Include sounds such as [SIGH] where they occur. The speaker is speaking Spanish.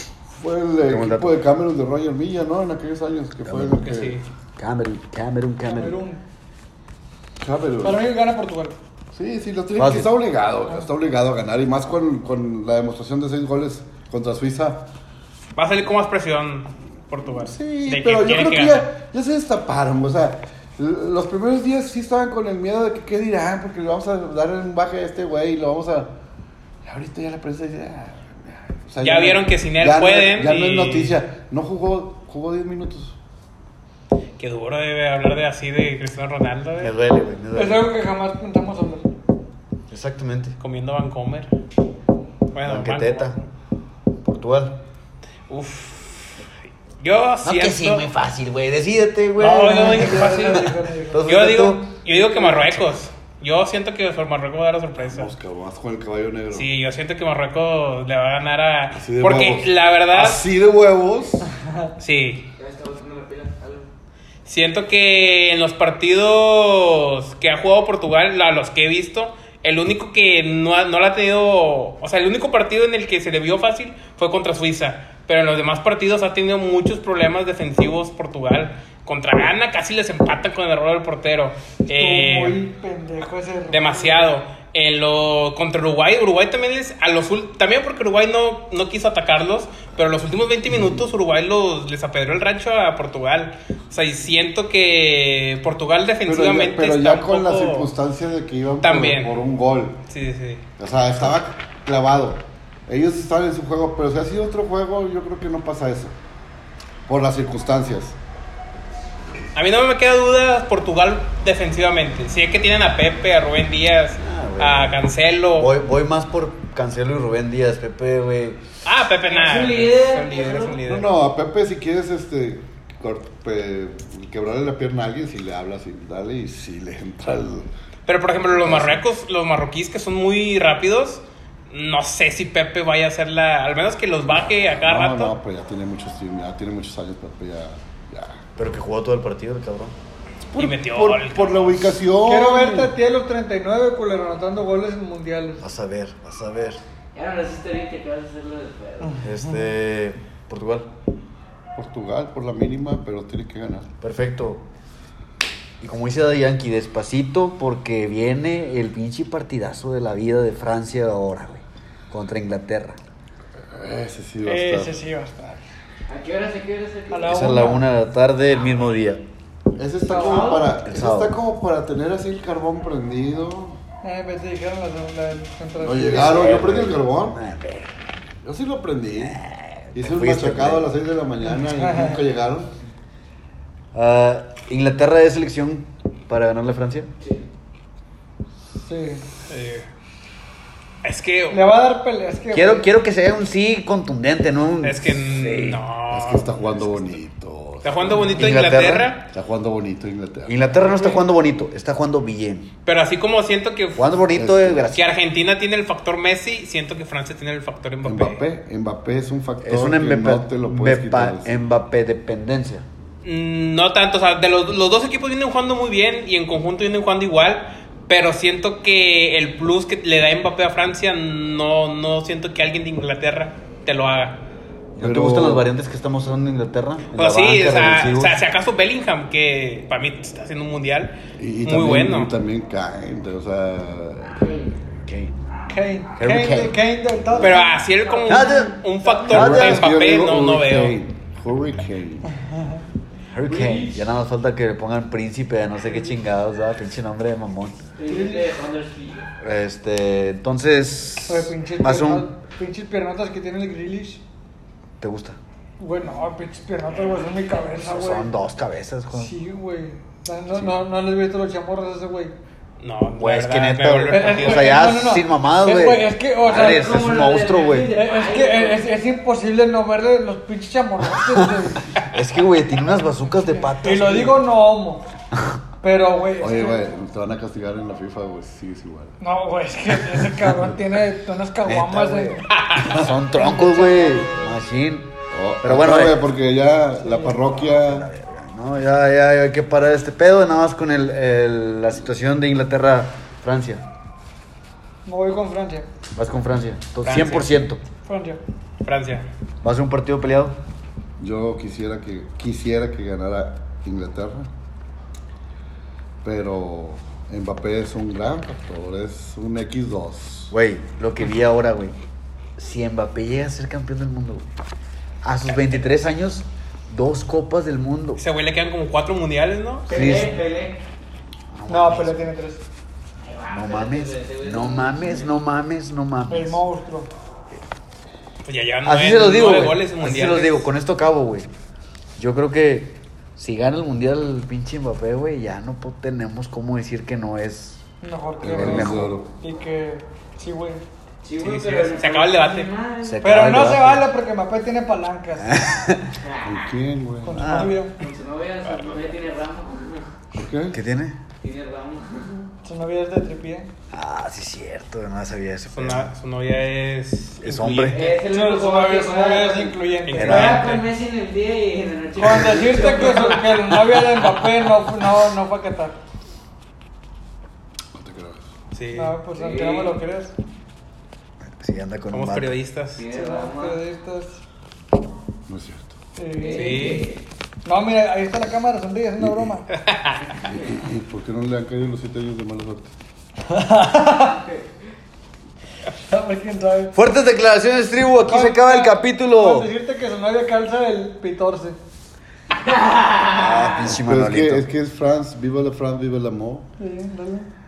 Fue el eh, buen equipo dato. de Cameron de Roger Villa, ¿no? En aquellos años que fue el Que que... sí. Camerún, Camerún, Camerún. Camerún. Cameron. Para mí gana Portugal. Sí, sí, lo tiene Fácil. está obligado, güey, está obligado a ganar. Y más con, con la demostración de seis goles contra Suiza. Va a salir con más presión Portugal. Sí, De que pero yo tiene creo que, ganar. ya, ya se destaparon, o sea... l- Los primeros días sí estaban con el miedo de que qué dirán, porque le vamos a dar un baje a este güey y lo vamos a... y ahorita ya la prensa dice, "Ah, ya... o sea, Ya vieron que sin él ya no- pueden ya no es y- noticia. No jugó, jugó 10 minutos. Qué duro debe hablar de así de Cristiano Ronaldo, Me de- duele, güey, me Es duele. algo que jamás pensamos hablar. Exactamente. comiendo Vancomer. Bueno, Banqueteta. Vancomer. Portugal. Uf. Yo No, siento... que sí, muy fácil, güey. Decídete, güey. No, yo [LAUGHS] no dije fácil. Entonces, Yo fuiste digo, tú. yo digo que Marruecos. Yo siento que Marruecos va a dar la sorpresa. Vamos, cabrón, vas con el caballo negro. Sí, yo siento que Marruecos le va a ganar a. Así de Porque huevos. la verdad, Así de huevos. sí. Ya está buscando la pila. algo. Siento que en los partidos que ha jugado Portugal, la- los que he visto, el único que no, ha- no la ha tenido. O sea, el único partido en el que se le vio fácil fue contra Suiza. Pero en los demás partidos ha tenido muchos problemas defensivos Portugal. Contra Ghana casi les empatan con el error del portero. Eh, Estuvo muy pendejo ese error. demasiado. En lo, contra Uruguay, Uruguay también es a los ul- también porque Uruguay no, no quiso atacarlos, pero los últimos 20 minutos Uruguay los les apedreó el rancho a Portugal. O sea, y siento que Portugal Pero defensivamente ya, pero está ya un con las poco- circunstancias de que iban por- También. por un gol. Sí, sí. O sea, estaba clavado. Ellos estaban en su juego, pero si ha sido otro juego, yo creo que no pasa eso. Por las circunstancias. A mí no me queda duda Portugal defensivamente. Si es que tienen a Pepe, a Rubén Díaz, Ah, bueno. a Cancelo. Voy, voy más por Cancelo y Rubén Díaz, Pepe, güey. Ah, Pepe nada. Es un líder. Es un líder, es un líder. No, no, a Pepe si quieres este cort- pe- quebrarle la pierna a alguien, si le hablas y dale y si le entra el... Pero por ejemplo, los marruecos, los marroquíes que son muy rápidos, no sé si Pepe vaya a hacer la. Al menos que los baje a cada no, rato. no, pero ya tiene muchos ya tiene muchos años Pepe ya. ya. Pero que jugó todo el partido, el cabrón. Y metió por, gol. por la ubicación. Quiero verte a ti a los 39, culero, anotando goles en mundiales. Vas a ver, vas a ver. Ya no la historia que acabas de hacerlo después. Este. Portugal. Portugal por la mínima, pero tiene que ganar. Perfecto. Y como dice Daddy Yankee, despacito porque viene el pinche partidazo de la vida de Francia ahora, güey. Contra Inglaterra. Ese sí va a estar. Ese sí va a estar. ¿A qué hora se qué hora se A la Esa es la una de la tarde, el mismo día. Ese está El como sábado. para, El ese sábado. está como para tener así el carbón prendido. Eh, pues te dijeron la segunda vez. contra- No llegaron, yo prendí el carbón. Ah, Yo sí lo prendí. Hice Eh, te un fuiste, machacado a güey. las 6 de la mañana y nunca llegaron. Ah, Inglaterra es selección para ganarle a Francia. Sí. Eh, es que. Le va a dar pelea. Es que, Quiero, quiero que sea un sí contundente, ¿no? un Es que. sí. No. es que está jugando bonito. Está jugando bonito Inglaterra. Inglaterra. Está jugando bonito Inglaterra. Inglaterra no está jugando bonito, está jugando bien. Pero así como siento que, Jugando bonito es que gracia. Argentina tiene el factor Messi, siento que Francia tiene el factor Mbappé. Mbappé, Mbappé es un factor Es una que no te Mbappé, lo puedes quitar. Mbappé- Mbappé dependencia. Mm, No tanto, o sea, de los, los dos equipos vienen jugando muy bien y en conjunto vienen jugando igual, pero siento que el plus que le da Mbappé a Francia, no, no siento que alguien de Inglaterra te lo haga. ¿No te Pero- gustan las variantes que estamos usando en Inglaterra? En la Pues sí, banca, o sea, revulsivos. o sea, si acaso Bellingham, que para mí está haciendo un mundial Y, y muy también, bueno. y también caen, o sea, Ok. Kane. Harry Kane, Kane. Kane. del todo. Pero así era como un, Nada. un factor Nada. de Es que yo Mbappé, digo no, no veo. Hurricane, Hurricane. [LAUGHS] Harry Kane. Ya nada más falta que le pongan príncipe de no sé qué chingados, ¿verdad? Pinche nombre de mamón. de Huddersfield. Este, entonces. Oye, pinches, Más piernotas- un. pinches piernotas que tiene el Grealish. ¿Te gusta? Pues, Güey, no, pinches piernotas, güey, son mi cabeza, Ah, güey. Son dos cabezas, Juan. Sí, güey. No, no, no, no les visto los chamorros a ese güey. No, Güey, la es que verdad, neta, me vuelve o perdido. sea, ya No, no, no. sin mamadas, Es, güey. güey, es que, o sea, Madres, es como un lo de- monstruo, güey. Eh, Es que es, es imposible no verle los pinches chamorrotes, [LAUGHS] güey. Es que, güey, tiene unas bazucas de patas. Y lo güey. digo no homo. Pero, güey. es Oye, que- güey, te van a castigar en la FIFA, güey, sí, es igual. No, güey, es que ese cabrón tiene unas Neta, caguamas güey. de. Son troncos, güey. Machín. Oh, Pero bueno, otra, eh. güey, porque ya la parroquia... No, ya, ya, ya hay que parar este pedo. Nada más con el, el- la situación de Inglaterra-Francia. Me voy con Francia. Vas con Francia. to- Francia. 100%. Francia. Francia. Va a ser un partido peleado. Yo quisiera que quisiera que ganara Inglaterra, pero Mbappé es un gran factor, es un X2. Güey, lo que vi ahora, güey. Si Mbappé llega a ser campeón del mundo, güey. A sus 23 años, dos copas del mundo. Ese güey le quedan como cuatro mundiales, ¿no? Pelé, Sí. Pelé. No, pero tiene tres. No mames, no mames, no mames, no El mames. monstruo. Pues ya llevan Así nueve- se los digo, nueve güey. goles en Así se mundiales. los digo, con esto acabo, güey. Yo creo que si gana el mundial el pinche Mbappé, güey, ya no po- tenemos cómo decir que no es. Mejor que. El balón de mejor. oro. Y que. Sí, güey. Sí, güey, Sí, pero sí, se acaba el debate. Ay, Se acaba Pero el no se debate. vale porque Mbappé tiene palancas. ¿Con ah, quién, güey? Con su Ah. novia. Con su novia, su novia tiene ramo. ¿Por qué? ¿Qué tiene? Tiene ramo. Su novia es de tripié. Ah, sí, es cierto, no sabía eso. Su, na- su novia es. Es hombre. incluyente. Es el Su único su jugador novia que su novia es juega. incluyente. Era- Juega con Messi en el día y en la noche. Con decirte que, su, que la novia de Mbappé no, fu- no, no fue a Qatar. No te creo. Sí. No, pues Sí. aunque no me lo creas. Sí, anda con un Somos vato. periodistas. Sí. Tiene Sí, ramo. periodistas. No es cierto. Sí. eh, No, mira, ahí [LAUGHS] está la cámara, sonríe, es una broma. ¿Y, y- y por qué no le han caído los 7 años de mala suerte? A ver quién sabe. Fuertes declaraciones, tribu. Aquí se acaba el capítulo. Con decirte que Sonaria calza el pitorce. Ah, pinche Pero es, que, Manolito. es que es France, viva la France, viva el amor. Sí, dale.